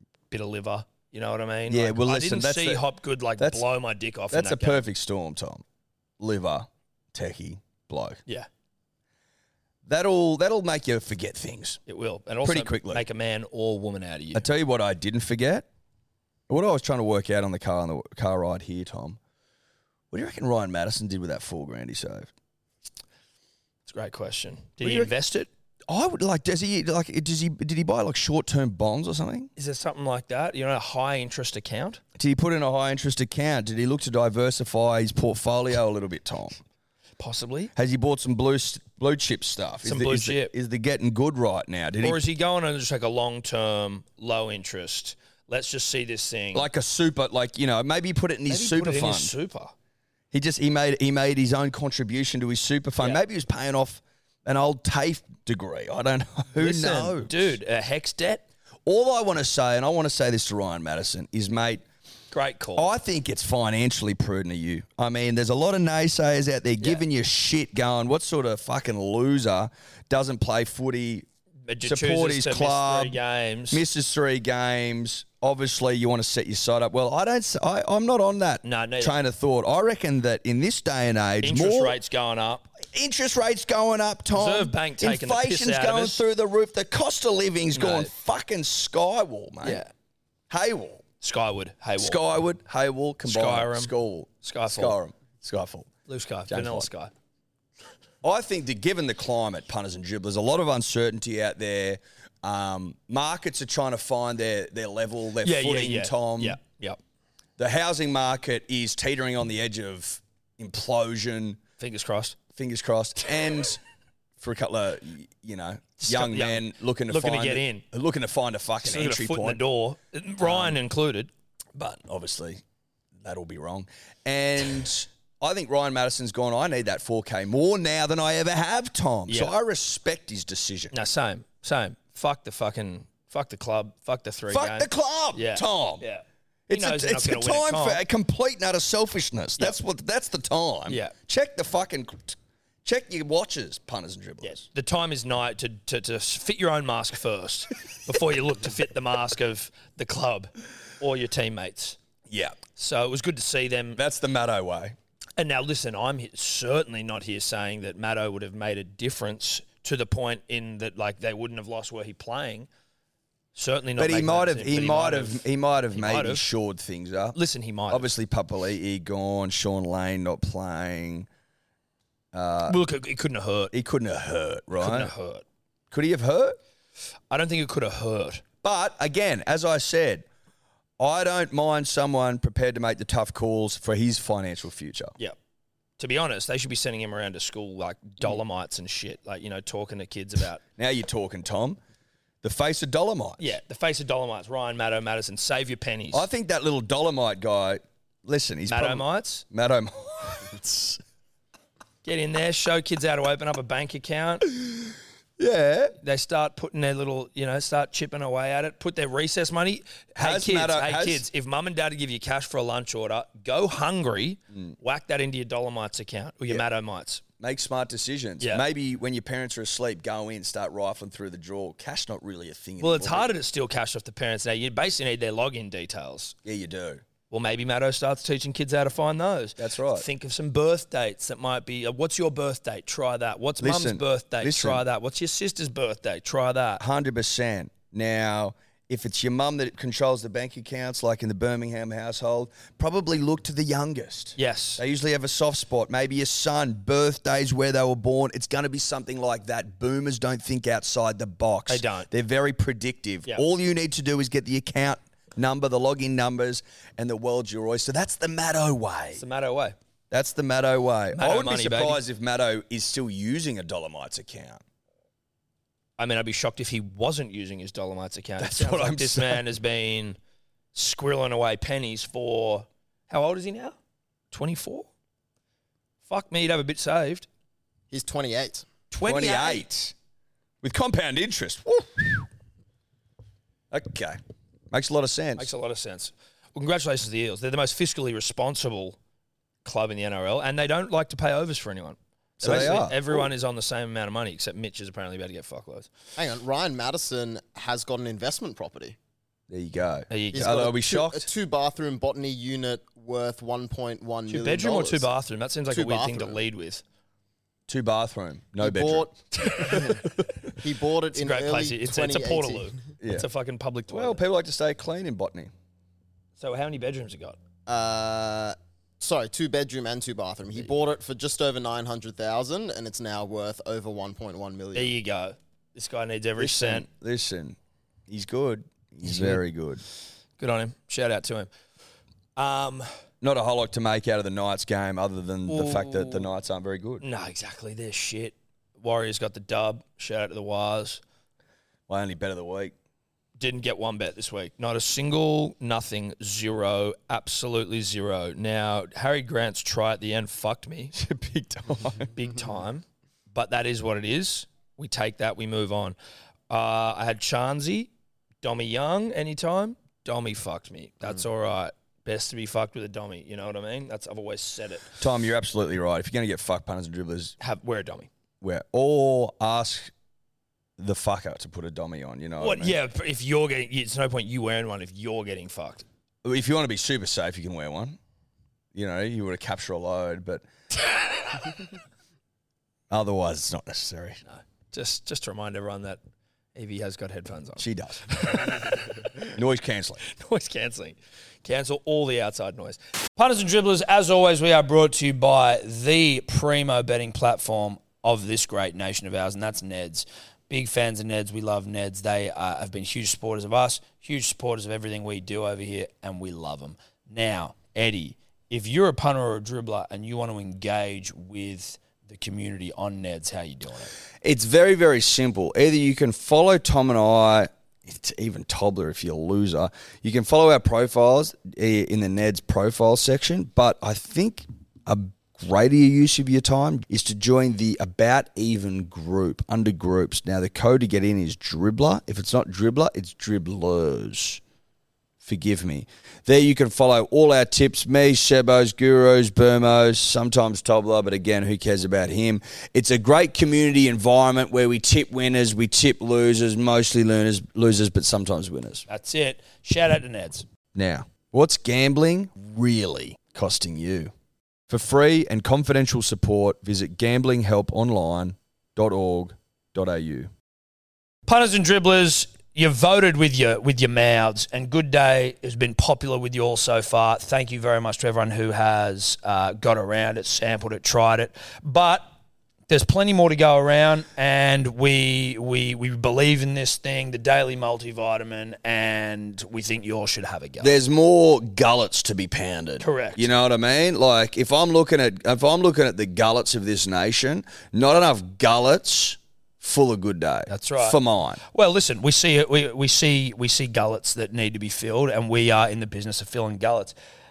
bit of liver. You know what I mean? Yeah, Like, well, I listen, didn't that's see a- Hopgood like that's- blow my dick off. That's in a that game. perfect storm, Tom. Liver, techie, bloke. Yeah, That'll that'll make you forget things. it will, and also Pretty quickly. make a man or woman out of you. I tell you what, I didn't forget. What I was trying to work out on the car on the car ride here, Tom. What do you reckon Ryan Madison did with that four grand he saved? It's a great question. Did What do he you- invest it? I would like. Does he like? Does he? Did he buy like short term bonds or something? Is there something like that? You know, a high interest account. Did he put in a high interest account? Did he look to diversify his portfolio a little bit, Tom? Possibly. Has he bought some blue s- blue chip stuff? Is Some the- blue is the- chip. is the getting good right now? Did Or he is he going on just like a long term, low interest? Let's just see this thing. like a super like you know maybe he put it in his Maybe super put it in fund? his super. he just he made he made his own contribution to his super fund. Yeah. Maybe he was paying off an old TAFE degree. I don't know. Who Listen, knows? dude? A hex debt. All I want to say, and I want to say this to Ryan Madison, is mate. Great call. I think it's financially prudent of you. I mean, there's a lot of naysayers out there giving you shit, going, "What sort of fucking loser doesn't play footy, But just support chooses his to miss club, three games. misses three games. Obviously, you want to set your side up. Well, I don't. s- I, am not on that No, neither. train of thought. I reckon that in this day and age, interest more rates going up. interest rates going up, Tom. Reserve Bank taking the piss Inflation's out of going us. through the roof. The cost of living's gone Mate. fucking skywall, mate. Haywall, Skyward, Hayward, Skyward, Haywall, combined, Skyrim. Skywall, Skyfall. Skyrim, Skyfall. blue sky, James vanilla White. sky. I think that given the climate, punters and dribblers, a lot of uncertainty out there. Um, markets are trying to find their their level, their Yeah, yeah, footing. yeah. Tom, Yeah, yeah. the housing market is teetering on the edge of implosion. Fingers crossed. fingers crossed. And for a couple of y- you know young couple young- men looking to looking to find get in. looking to find a fucking Still got a entry foot in the point, door. Uh, Ryan Um, included. but obviously that'll be wrong. And I think Ryan Madison's gone. I need that 4K more now than I ever have, Tom. So Yeah. I respect his decision. No, same, same. Fuck the fucking, fuck the club, fuck the three. Fuck game. the club, yeah, Tom. Yeah, He It's a, knows they're it's a not gonna win time for a complete and utter selfishness. That's what. That's the time. Yeah. Check the fucking, check your watches, punters and dribblers. The time is night to, to, to fit your own mask first before you look to fit the mask of the club or your teammates. Yeah, So it was good to see them. that's the Maddo way. And now, listen, I'm he- certainly not here saying that Maddo would have made a difference to the point in that like they wouldn't have lost were he playing. Certainly not. But he making might that have. decision, He but might have. He might have might maybe have. shored things up. Listen, he might. Have. Obviously, Papali'i gone. Sean Lane not playing. Look, it, it couldn't have hurt. It He couldn't have hurt, right? couldn't have hurt. Could he have hurt? I don't think it could have hurt. But again, as I said, I don't mind someone prepared to make the tough calls for his financial future. Yeah. To be honest, they should be sending him around to school like Dolomites and shit, like you know, talking to kids about Now you're talking, Tom. The face of Dolomite. yeah, the face of Dolomites, Ryan Maddo Madison, save your pennies. I think that little Dolomite guy. Listen, he's probably- Maddomites, Maddo. get in there, show kids how to open up a bank account. yeah. They start putting their little, you know, start chipping away at it. Put their recess money. Hey Has kids, Maddo- hey has- kids, if mum and dad give you cash for a lunch order, go hungry, Mm. whack that into your Dolomites account or your Maddomites. Make smart decisions. Yeah. Maybe when your parents are asleep, go in, start rifling through the drawer. Cash not really a thing. Well, it's anymore. harder to steal cash off the parents now. You basically need their login details. Yeah, you do. Well, maybe Maddo starts teaching kids how to find those. That's right. Think of some birth dates that might be. uh, What's your birth date? Try that. What's mum's Listen, birth date? listen. Try that. What's your sister's birthday? Try that. Hundred percent. Now, if it's your mum that controls the bank accounts, like in the Birmingham household, probably look to the youngest. Yes. They usually have a soft spot. Maybe your son, birthdays, where they were born. It's going to be something like that. Boomers don't think outside the box. They don't. They're very predictive. Yeah. All you need to do is get the account number, the login numbers, and the world's your oyster. That's the Maddo way. It's the Maddo way. That's the Maddo way. Maddo I would money, be surprised if Maddo is still using a Dolomites account. I mean, I'd be shocked if he wasn't using his Dolomites account. It That's sounds what like I'm This man has been squirreling away pennies for how old is he now? Twenty four. Fuck me, he'd have a bit saved. He's 28. 28. with compound interest. Woo. okay, makes a lot of sense. Makes a lot of sense. Well, congratulations to the Eels. They're the most fiscally responsible club in the NRL, and they don't like to pay overs for anyone. So they Basically, are. Everyone is on the same amount of money, except Mitch is apparently about to get fuckloads. Hang on, Ryan Madison has got an investment property. There you go. There you He's go. got Although a I'll be two- shocked. A two-bathroom botany unit worth 1.1 million. Two bedroom or two dollars. bathroom? That seems like Two a weird thing to bathroom. lead with. Two bathroom, no he bedroom. Bought, he bought it in Great early place. It's, it's a 2018. Portaloo. Yeah. It's a fucking public toilet. Well, people like to stay clean in botany. so how many bedrooms you got? Uh, sorry, two bedroom and two bathroom. He bought it for just over 900,000 and it's now worth over 1.1 There million. you go. This guy needs every Listen, cent. listen, he's good. He's very good. Good on him. Shout out to him. Um, Not a whole lot to make out of the Knights game other than the fact that the Ooh. Knights aren't very good. no, exactly. They're shit. Warriors got the dub. Shout out to the Wires. My only bet of the week. didn't get one bet this week. Not a single, nothing, zero, absolutely zero. Now, Harry Grant's try at the end fucked me Big time. big time, but that is what it is. We take that, we move on. Uh, I had Chanzi, Dommy Young anytime. Dommy fucked me. Mm. That's all right. Best to be fucked with a Dommy. You know what I mean? That's I've always said it. Tom, you're absolutely right. If you're going to get fuck punters and dribblers, Have wear a Dommy. where or ask the fucker to put a dummy on, you know. What, What? Yeah. If you're getting, it's no point you wearing one if you're getting fucked. I mean? If you want to be super safe, you can wear one. You know, you want to capture a load, but otherwise, it's not necessary. Just, just to remind everyone that Evie has got headphones on. She does. Noise cancelling. noise cancelling. Cancel all the outside noise. Punters and dribblers, as always, we are brought to you by the primo betting platform of this great nation of ours, and that's Neds. Big fans of Neds. We love Neds. They uh, have been huge supporters of us, huge supporters of everything we do over here, and we love them. Now, Eddie, if you're a punter or a dribbler and you want to engage with the community on Neds, how you doing it? It's very, very simple. Either you can follow Tom and I, it's even Tobler if you're a loser. You can follow our profiles eh, in the Ned's profile section, but I think a greater use of your time is to join the About Even group under groups. Now, the code to get in is Dribbler. If it's not Dribbler, it's Dribblers forgive me. There you can follow all our tips, me, Shebos, Gurus, Burmos, sometimes Tobler, but again, who cares about him? It's a great community environment where we tip winners, we tip losers, mostly losers, losers but sometimes winners. That's it. Shout out to Neds. Now, what's gambling really costing you? For free and confidential support, visit gamblinghelponline.org.au. Punters and dribblers, you voted with your with your mouths, and Good Day has been popular with you all so far. Thank you very much to everyone who has uh, got around it, sampled it, tried it. But there's plenty more to go around, and we we we believe in this thing, the daily multivitamin, and we think you all should have a go. There's more gullets to be pounded. Correct. You know what I mean? Like if I'm looking at if I'm looking at the gullets of this nation, not enough gullets full of good day. That's right. For mine. Well, listen, we see it. We, we see we see gullets that need to be filled, and we are in the business of filling gullets.